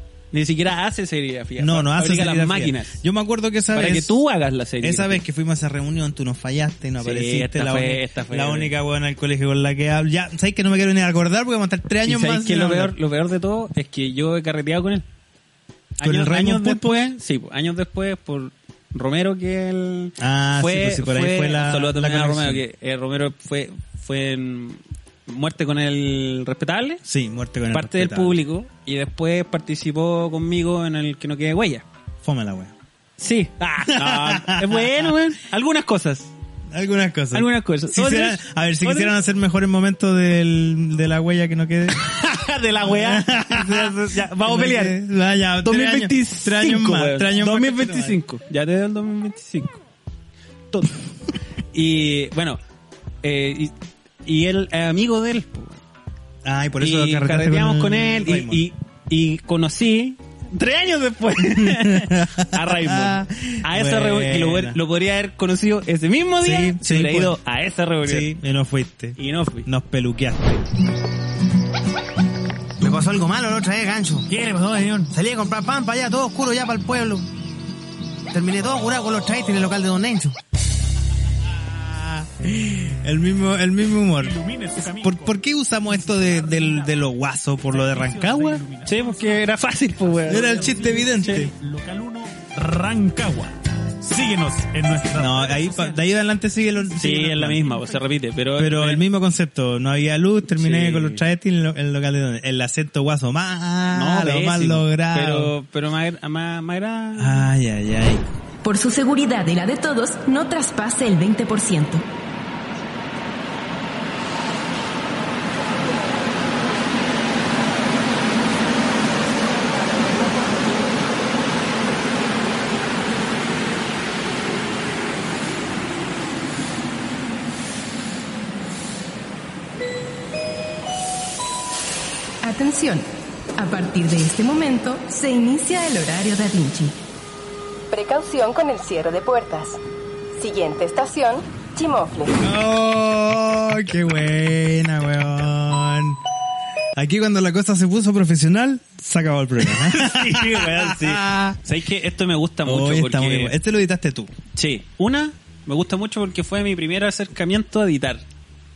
Ni siquiera hace serigrafía. No, no hace Fabrica las serigrafía. máquinas. Yo me acuerdo que esa para vez, que tú hagas la serigrafía. esa vez que fuimos a esa reunión, tú nos fallaste, no Sí, apareciste. esta la fue- uni- esta fue- la única buena del colegio con la que hablo. Ya, ¿sabes que no me quiero ni acordar porque vamos a estar tres Y años sabéis más. que sin lo hablar. peor, lo peor de todo es que yo he carreteado con él. ¿Con el años, años Raymond Pulpo? después, sí, pues, años después por Romero que él Ah, sí, fue, pues sí, por ahí fue la- saludo la también a conexión. Romero que eh, Romero fue fue en muerte con el respetable, Sí, muerte con el parte del respetable. público y después participó conmigo en el que no quede huella. Fome la wea. Sí, Ah, no, es bueno, weón. algunas cosas. Algunas cosas. Algunas cosas. Si quisieran- Otras- a ver, si otras- quisieran hacer mejor el momento del, de la huella que no quede. de la weá. Ya, vamos a pelear. Ya, ya, tres años- 2025. Tres años más. este weón. tres años más. 2025. Ya te doy el 2025. Todo. y bueno, eh, y, y él, eh, amigo de él. po. Ay, por eso y carreteaste carreteamos con, el él Raymond. y, y, y conocí. Tres años después a Raymond. A esa Buena. reunión que lo, hubiera- lo podría haber conocido ese mismo día. Sí, sí, se hubiera pues. ido a esa reunión. Sí, y no fuiste. Y no fui. Nos peluqueaste. Me pasó algo malo la otra vez, gancho. ¿Qué le pasó, señor? Salí a comprar pan para allá, todo oscuro ya para el pueblo. Terminé todo curado con los traistes en el local de Don Nencho. Ah, El mismo, el mismo humor. Ilumine su camino. ¿Por, por qué usamos esto de, del- de los guasos? ¿Por lo de Rancagua? Sí, porque era fácil, pues, weón. Era el chiste evidente. Local 1, Rancagua. Síguenos en nuestra. No, ahí, pa- de ahí adelante sigue lo Sí, es la misma, pues, se repite. Pero, Pero el mismo concepto, no había luz, terminé Sí. con los travestis en lo- en el local de donde. El acento guaso más, lo pésimo, más logrado. Pero, pero más, más, más era- Ay, ay, ay. Por su seguridad y la de todos, no traspase el 20%. Atención, A partir de este momento se inicia el horario Da Vinci. Precaución con el cierre de puertas. Siguiente estación, Chimofle. ¡Oh! ¡Qué buena, weón! Aquí cuando la cosa se puso profesional, se acabó el programa. sí, weón, sí. ¿Sabes que Esto me gusta mucho Hoy está porque... muy bueno. Este lo editaste tú. Sí, una me gusta mucho porque fue mi primer acercamiento a editar.